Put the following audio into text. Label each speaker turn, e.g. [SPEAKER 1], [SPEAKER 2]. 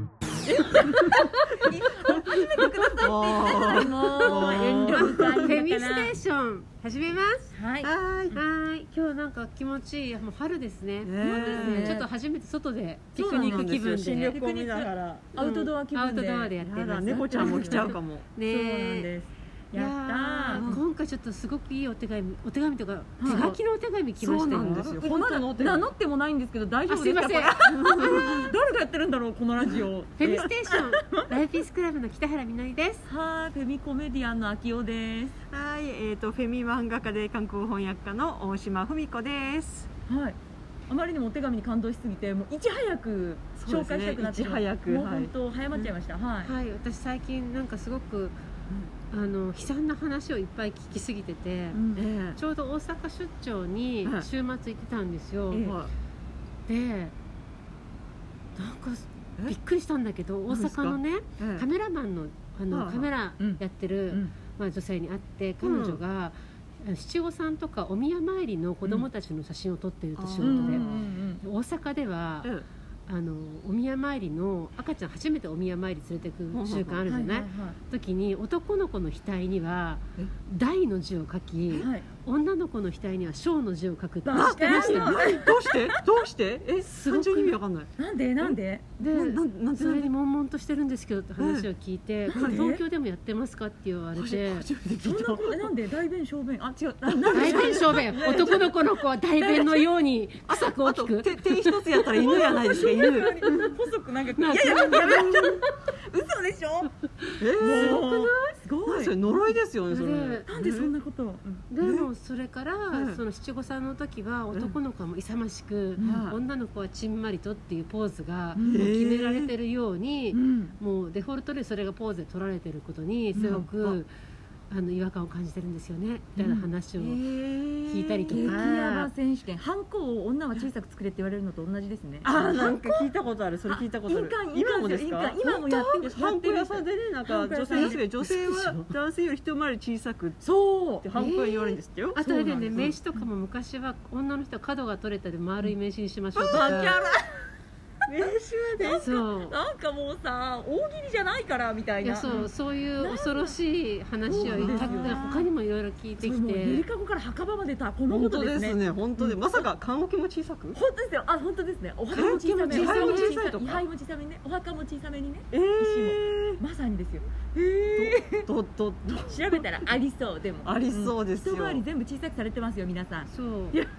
[SPEAKER 1] もう遠慮深い
[SPEAKER 2] フ
[SPEAKER 1] のかな
[SPEAKER 2] ェミステーション始めます。
[SPEAKER 1] はい
[SPEAKER 2] はーい。はい。今日なんか気持ちいい。もう春ですね。
[SPEAKER 1] 本当ですね
[SPEAKER 2] ちょっと初めて外でピクニック気分
[SPEAKER 1] そうなんです
[SPEAKER 2] で。
[SPEAKER 1] よ新緑を見ながらアウトドア気分で、
[SPEAKER 2] アウトドアでやってます
[SPEAKER 1] やだ猫ちゃんも来ちゃうかも
[SPEAKER 2] ねえ
[SPEAKER 1] そうなんですやった
[SPEAKER 2] いやー
[SPEAKER 1] ー
[SPEAKER 2] 今回ちょっとすごくいいお手紙、お手紙とか
[SPEAKER 1] い
[SPEAKER 2] 手書きのお手紙来ま
[SPEAKER 1] そう
[SPEAKER 2] した
[SPEAKER 1] なん
[SPEAKER 2] よ
[SPEAKER 1] です。よ
[SPEAKER 3] え
[SPEAKER 1] 本当のお手
[SPEAKER 3] 名
[SPEAKER 1] 紙
[SPEAKER 3] 乗ってもないんですけど大丈
[SPEAKER 2] あ
[SPEAKER 3] 夫
[SPEAKER 2] す
[SPEAKER 3] で
[SPEAKER 2] い
[SPEAKER 3] すか
[SPEAKER 2] ません。
[SPEAKER 3] これ
[SPEAKER 2] フ
[SPEAKER 1] 誰がやってるんだろうこのラジオ
[SPEAKER 2] ェミステーションライフピースクラブの北原みのりです。
[SPEAKER 1] はいフェミコメディアンの秋代です
[SPEAKER 3] はい、えっ、とフェミ漫画家で韓国翻訳家の大島文子です。
[SPEAKER 1] はいあまりにもお手紙に感動しすぎてもういち早く紹介したくなってしまう
[SPEAKER 3] そうですねいち早く
[SPEAKER 1] もう
[SPEAKER 3] はい
[SPEAKER 1] 本当早まっちゃいました、はい
[SPEAKER 2] はい。私最近なんかすごくあの悲惨な話をいっぱい聞きすぎてて。
[SPEAKER 1] うん
[SPEAKER 3] ええ
[SPEAKER 2] ちょうど大阪出張に
[SPEAKER 3] はい
[SPEAKER 2] 週末行ってたんですよ、
[SPEAKER 1] ええ
[SPEAKER 3] は
[SPEAKER 2] でなんか
[SPEAKER 3] え
[SPEAKER 2] びっくりしたんだけど大
[SPEAKER 3] 何です
[SPEAKER 2] 阪
[SPEAKER 3] か
[SPEAKER 2] のね
[SPEAKER 3] いええ
[SPEAKER 2] カメラマンのあ
[SPEAKER 3] はい
[SPEAKER 2] の
[SPEAKER 3] はい
[SPEAKER 2] カメラ
[SPEAKER 1] うん
[SPEAKER 2] やってる、
[SPEAKER 1] うん
[SPEAKER 2] まあ、女性に会って彼女が、七五三とかお宮参りの子供たちの写真を撮ってると仕
[SPEAKER 3] うん
[SPEAKER 2] 事で、
[SPEAKER 3] うん
[SPEAKER 2] 大阪では、
[SPEAKER 3] え
[SPEAKER 2] あのお宮参りの赤ちゃん初めてお宮参り連れてく習慣あるじゃない、時に男の子の額には
[SPEAKER 3] え
[SPEAKER 2] 「大」の字を書き、
[SPEAKER 1] はい
[SPEAKER 2] 女の子の額には「小」の字を書くって知
[SPEAKER 1] あ
[SPEAKER 2] ってました
[SPEAKER 1] あ
[SPEAKER 3] えどうしてどうしてえ
[SPEAKER 2] すご
[SPEAKER 3] 単
[SPEAKER 2] く
[SPEAKER 3] 純に意味わかんない。
[SPEAKER 1] なんでなんで
[SPEAKER 2] で
[SPEAKER 3] ななんなんで
[SPEAKER 2] それに悶々としてるんですけどって話を聞いて、これ東京でもやってますかって言われ
[SPEAKER 3] 初
[SPEAKER 2] て
[SPEAKER 3] め初めて
[SPEAKER 1] そん
[SPEAKER 3] 聞い
[SPEAKER 1] な
[SPEAKER 3] た。
[SPEAKER 1] こと なんで大便小便あ違 うななんで
[SPEAKER 2] 大便小便男の子の子は大便のように臭く大
[SPEAKER 3] あ
[SPEAKER 2] き
[SPEAKER 3] と
[SPEAKER 2] く
[SPEAKER 3] 手手一つやったら犬やないですか犬。え
[SPEAKER 1] 細くなんか
[SPEAKER 2] なんか
[SPEAKER 1] 嘘でしょ
[SPEAKER 3] え
[SPEAKER 1] すご
[SPEAKER 3] それ呪いですよねそれ。
[SPEAKER 2] で
[SPEAKER 1] なんでそんなことを
[SPEAKER 2] でもそれから、
[SPEAKER 3] うん
[SPEAKER 2] その七五三の時は男の子はもう勇ましく、
[SPEAKER 3] うん
[SPEAKER 2] 女の子はちんまりとっていうポーズが
[SPEAKER 1] うん
[SPEAKER 2] もう決められてるように、
[SPEAKER 1] ん
[SPEAKER 2] もうデフォルトでそれがポーズで取られてることにすごく、
[SPEAKER 3] うん
[SPEAKER 2] あの違和感を感じてるんですよねみたいな話を聞
[SPEAKER 3] 聞
[SPEAKER 2] いたりとか
[SPEAKER 1] 激ヤバ選手権ハンコを女は小さく作れって言われるのと同じですね
[SPEAKER 3] あーなんか聞いたことあるそれ聞いたことある
[SPEAKER 1] あ印鑑
[SPEAKER 3] 今もです
[SPEAKER 1] 印
[SPEAKER 3] か
[SPEAKER 1] 鑑今もやってる
[SPEAKER 3] ハンコ屋さんでねなん
[SPEAKER 1] ハ
[SPEAKER 3] か
[SPEAKER 1] ンコ屋
[SPEAKER 3] 女
[SPEAKER 1] さん
[SPEAKER 3] 性
[SPEAKER 1] で
[SPEAKER 3] ですけど女性は男性より一回り小さくっ
[SPEAKER 1] そう
[SPEAKER 3] てハンコは言われるんですってよ、
[SPEAKER 2] あとあれだよね
[SPEAKER 1] そうなん
[SPEAKER 2] 名
[SPEAKER 1] で
[SPEAKER 2] 刺とかも昔は女の人は角が取れたで丸い名刺にしましょうとか、
[SPEAKER 1] 名刺はね
[SPEAKER 2] そう
[SPEAKER 1] なんかもうさ大喜利じゃないからみたい
[SPEAKER 2] い
[SPEAKER 1] な
[SPEAKER 2] やそうそういう恐ろしい話を
[SPEAKER 3] そうなんです
[SPEAKER 2] た
[SPEAKER 3] よ
[SPEAKER 2] 他にもいろいろ聞いて
[SPEAKER 1] で
[SPEAKER 2] き
[SPEAKER 1] きてゆり
[SPEAKER 2] て
[SPEAKER 1] かごから墓場までたこのこ
[SPEAKER 3] 本
[SPEAKER 1] と
[SPEAKER 3] 当で
[SPEAKER 1] ですね
[SPEAKER 3] すね本当で、まさか棺桶も小さく
[SPEAKER 1] 本当ですよあ本当ですねお墓も小さめ
[SPEAKER 3] お墓
[SPEAKER 1] お
[SPEAKER 3] も小さい
[SPEAKER 1] 墓
[SPEAKER 3] とか
[SPEAKER 1] 位牌も小さめねお墓も小さめにね
[SPEAKER 3] えー、
[SPEAKER 1] まさにですよ
[SPEAKER 3] どどど
[SPEAKER 1] 調べたらありそうでも
[SPEAKER 3] ありそうですよ
[SPEAKER 1] 一回り全部小さくされてますよ皆さん
[SPEAKER 2] そう